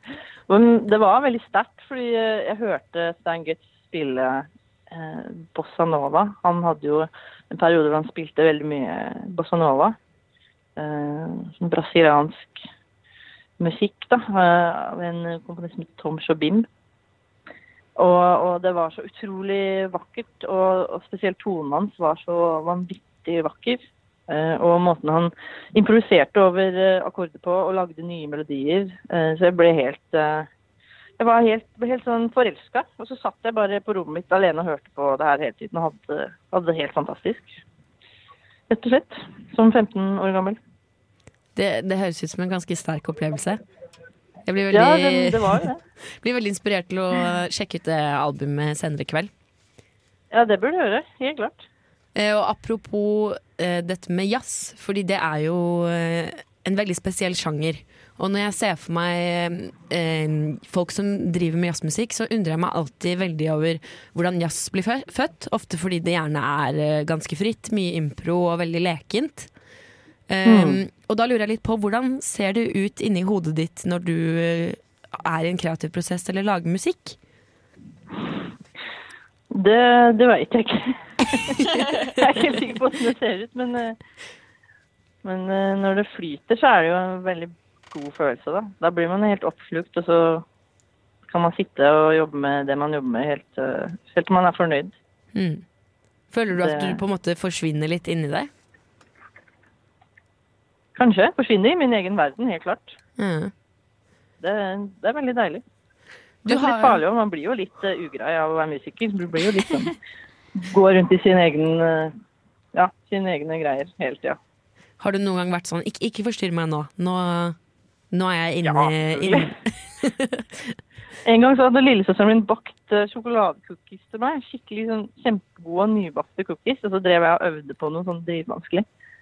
Men det var veldig sterkt, fordi eh, jeg hørte Stan Gutt spille eh, bossa nova. Han hadde jo en periode hvor han spilte veldig mye bossa nova. Eh, sånn brasiliansk musikk, da. Eh, av en komponist som heter Tom Jobim. Og, og det var så utrolig vakkert, og, og spesielt tonen hans var så vanvittig vakker. Eh, og måten han improviserte over eh, akkorder på og lagde nye melodier. Eh, så jeg ble helt eh, Jeg var helt, ble helt sånn forelska. Og så satt jeg bare på rommet mitt alene og hørte på det her hele tiden og hadde, hadde det helt fantastisk. Rett og slett. Som 15 år gammel. Det, det høres ut som en ganske sterk opplevelse. Jeg blir veldig, Ja, det- det var jo det. blir veldig inspirert til å sjekke ut det albumet senere i kveld. Ja, det burde du høre. Helt klart. Eh, Og apropos eh, dette med jazz, fordi det er jo eh, en veldig spesiell sjanger. Og når jeg ser for meg eh, folk som driver med jazzmusikk, så undrer jeg meg alltid veldig over hvordan jazz blir fø- født. Ofte fordi det gjerne er eh, ganske fritt, mye impro og veldig lekent. Eh, Mm. Og da lurer jeg litt på hvordan ser det ut inni hodet ditt når du eh, er i en kreativ prosess eller lager musikk? Det, det veit jeg ikke. jeg er ikke helt sikker på hvordan det ser ut, men, eh, men eh, når det flyter, så er det jo en veldig god følelse, da. Da blir man helt oppslukt, og så kan man sitte og jobbe med det man jobber med, helt, eh, helt til man er fornøyd. Mm. Føler du at Det- du på en måte forsvinner litt inni deg? Kanskje. Forsvinner i min egen verden, helt klart. Mm. Det, det er veldig deilig. Du Det er ikke har- litt farlig, og man blir jo litt eh, ugrei av å være musiker. Du blir jo litt sånn Går rundt i sin egen eh, Ja, sine egne greier hele tida. Har du noen gang vært sånn Ikke, ikke forstyrr meg nå. nå. Nå er jeg inne, inne. En gang så hadde lillesøsteren min bakt eh, sjokoladecookies til meg. Skikkelig sånn kjempegode nybakte cookies. Og så drev jeg og øvde på noe sånn dritvanskelig.